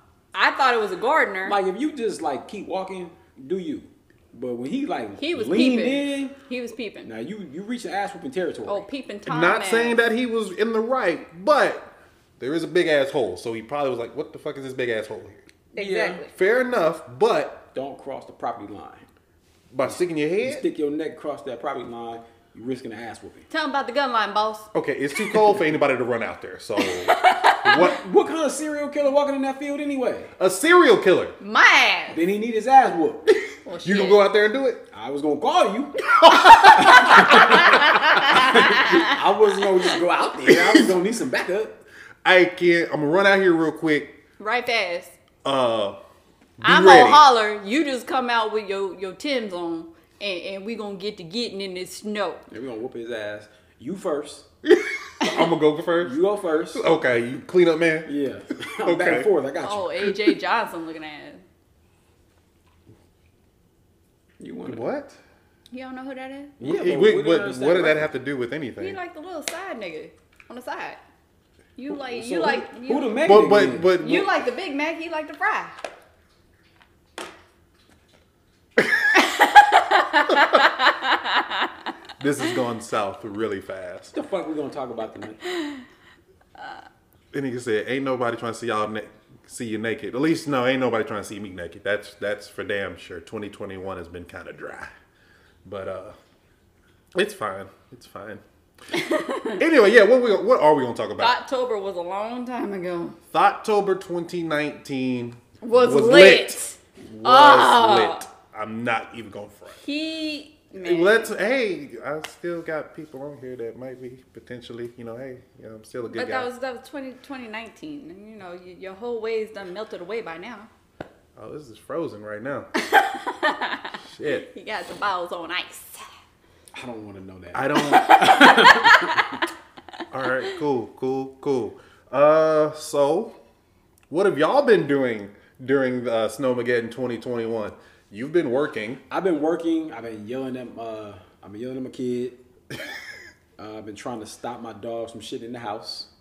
I thought it was a gardener. like if you just like keep walking, do you? But when he like he was leaned peeping. He was in, peeping. now you you reaching ass whooping territory. Oh, peeping Tom. Not ass. saying that he was in the right, but there is a big asshole. So he probably was like, "What the fuck is this big asshole here?" Exactly. Fair enough, but Don't cross the property line. by sticking your You head, stick your neck across that property line, you risking an ass whooping. Tell him about the gun line, boss. okay, it's too cold for anybody to run out there. So, what? What kind of serial killer walking in that field anyway? A serial killer? My ass. Then he need his ass whooped. Well, You shit. gonna go out there and do it? I was gonna call you. I wasn't gonna just go out there. I was gonna need some backup. I can't. I'm gonna run out here real quick. right fast. Uh, be I'm ready. gonna holler. You just come out with your your Tim's on, and, and we gonna get to getting in this snow. And we gonna whoop his ass. You first. I'm gonna go first. You go first. Okay, you clean up, man. Yeah. I'm back Okay. and forth. I got you. Oh, AJ Johnson looking at. Him. You won. What? You don't know who that is? Yeah, Wait, but wait, we what, didn't understand what did that right. have to do with He anything? like the little side nigga on the side. You like So you who- like who, you, the man? but but but you like the Big Mac. He like the fry. this is going south really fast. the fuck we gonna talk about tonight? And he said, "Ain't nobody trying to see y'all neck see you naked. At least no, ain't nobody trying to see me naked. That's that's for damn sure. 2021 has been kind of dry, but uh, it's fine. It's fine. anyway, yeah. What we what are we gonna talk about? October was a long time ago. Thoughttober 2019 Was lit. Was Ah. lit. I'm not even going for it. He man. Let's hey, I still got people on here that might be potentially, you know, hey, you know, I'm still a good but guy. that was that was 20, 2019. and you know y- your whole ways done melted away by now. oh, this is frozen right now. Shit. He got the balls on ice. I don't want to know that. I don't. All right, cool, cool, cool. Uh, so, what have y'all been doing during the uh, Snowmageddon 2021? You've been working. I've been working. I've been yelling at my, uh, I've been yelling at my kid. uh, I've been trying to stop my dogs from shit in the house.